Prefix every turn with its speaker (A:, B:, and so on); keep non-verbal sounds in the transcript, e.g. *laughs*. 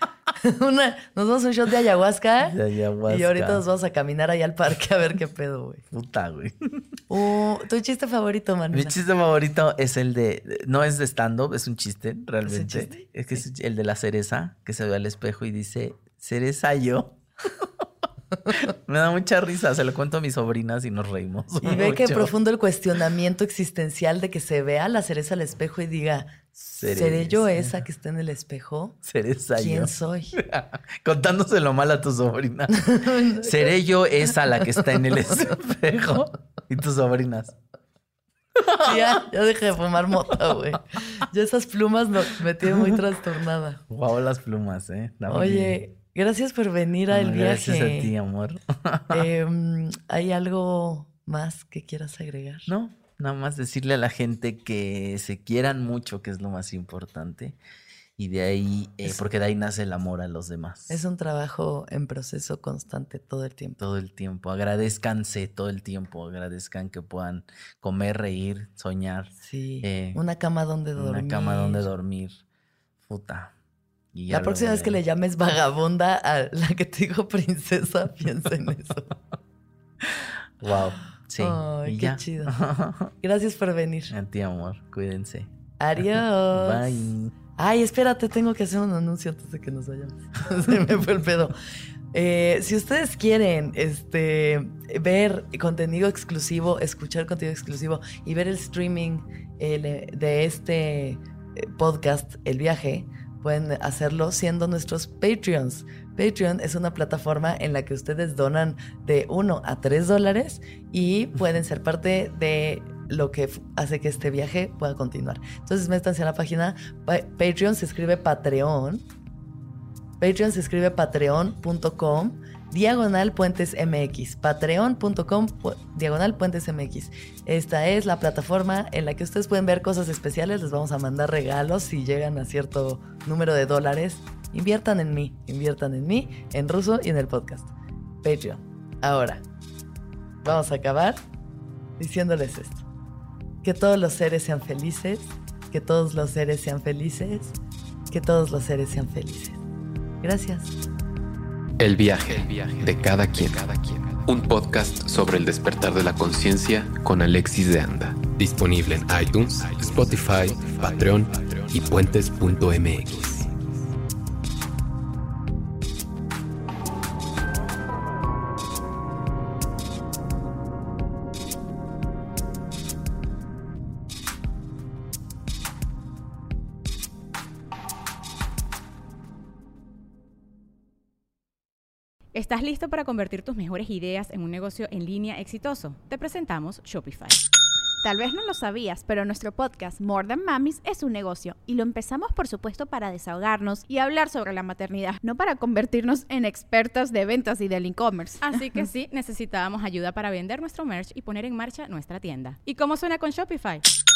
A: *laughs* Una- nos damos un shot de ayahuasca, *laughs*
B: De ayahuasca.
A: y ahorita nos vamos a caminar ahí al parque a ver qué pedo, güey.
B: Puta, güey. *laughs*
A: Uh, tu chiste favorito, Manuna.
B: Mi chiste favorito es el de. No es de stand-up, es un chiste, realmente.
A: chiste?
B: Es que es el de la cereza que se ve al espejo y dice: Cereza yo. *laughs* Me da mucha risa, se lo cuento a mis sobrinas y nos reímos.
A: Y ve que profundo el cuestionamiento existencial de que se vea la cereza al espejo y diga, ¿seré,
B: Seré
A: yo
B: esa.
A: que está en el espejo? ¿Quién
B: yo.
A: soy? *laughs*
B: Contándoselo mal a tu sobrina. *laughs* Seré yo esa la que está en el espejo. Y tus sobrinas.
A: Ya, ya dejé de fumar mota, güey. Ya esas plumas no- me tienen muy trastornada.
B: Guau, las plumas, ¿eh?
A: Oye, gracias por venir al viaje.
B: Gracias a ti, amor. *laughs*
A: Em, ¿Hay algo más que quieras agregar?
B: No, nada más decirle a la gente que se quieran mucho, que es lo más importante. Y de ahí, eh, porque de ahí nace el amor a los demás.
A: Es un trabajo en proceso constante todo el tiempo.
B: todo el tiempo. Agradezcanse todo el tiempo. Agradezcan que puedan comer, reír, soñar.
A: Sí.
B: Eh,
A: una cama donde dormir.
B: Una cama donde dormir. Puta. Y
A: La próxima vez que le llames vagabunda a la que te dijo princesa, *laughs* piensa en eso.
B: Wow. Sí.
A: Ay,
B: y
A: qué
B: ya.
A: chido. *laughs* Gracias por venir.
B: a ti, amor. Cuídense.
A: Adiós.
B: Bye.
A: Ay, espérate, tengo que hacer un anuncio antes de que nos vayamos. *laughs* Se me fue el pedo. Eh, si ustedes quieren este, ver contenido exclusivo, escuchar contenido exclusivo y ver el streaming el, de este eh, podcast, El Viaje, pueden hacerlo siendo nuestros Patreons. Patreon es una plataforma en la que ustedes donan de 1 a 3 dólares y pueden ser parte de lo que hace que este viaje pueda continuar. Entonces métanse a la página pa- Patreon, se escribe Patreon. Patreon se escribe patreon.com diagonal puentes mx. Patreon.com diagonal puentes mx. Esta es la plataforma en la que ustedes pueden ver cosas especiales. Les vamos a mandar regalos si llegan a cierto número de dólares. Inviertan en mí, inviertan en mí, en ruso y en el podcast. Patreon. Ahora, vamos a acabar diciéndoles esto. Que todos los seres sean felices, que todos los seres sean felices, que todos los seres sean felices. Gracias.
C: El viaje de cada quien. Un podcast sobre el despertar de la conciencia con Alexis de Anda. Disponible en iTunes, Spotify, Patreon y puentes.mx.
D: ¿Estás listo para convertir tus mejores ideas en un negocio en línea exitoso? Te presentamos Shopify.
E: Tal vez no lo sabías, pero nuestro podcast More Than Mamis es un negocio y lo empezamos por supuesto para desahogarnos y hablar sobre la maternidad, no para convertirnos en expertas de ventas y del e-commerce.
D: Así que *laughs* sí, necesitábamos ayuda para vender nuestro merch y poner en marcha nuestra tienda. ¿Y cómo suena con Shopify?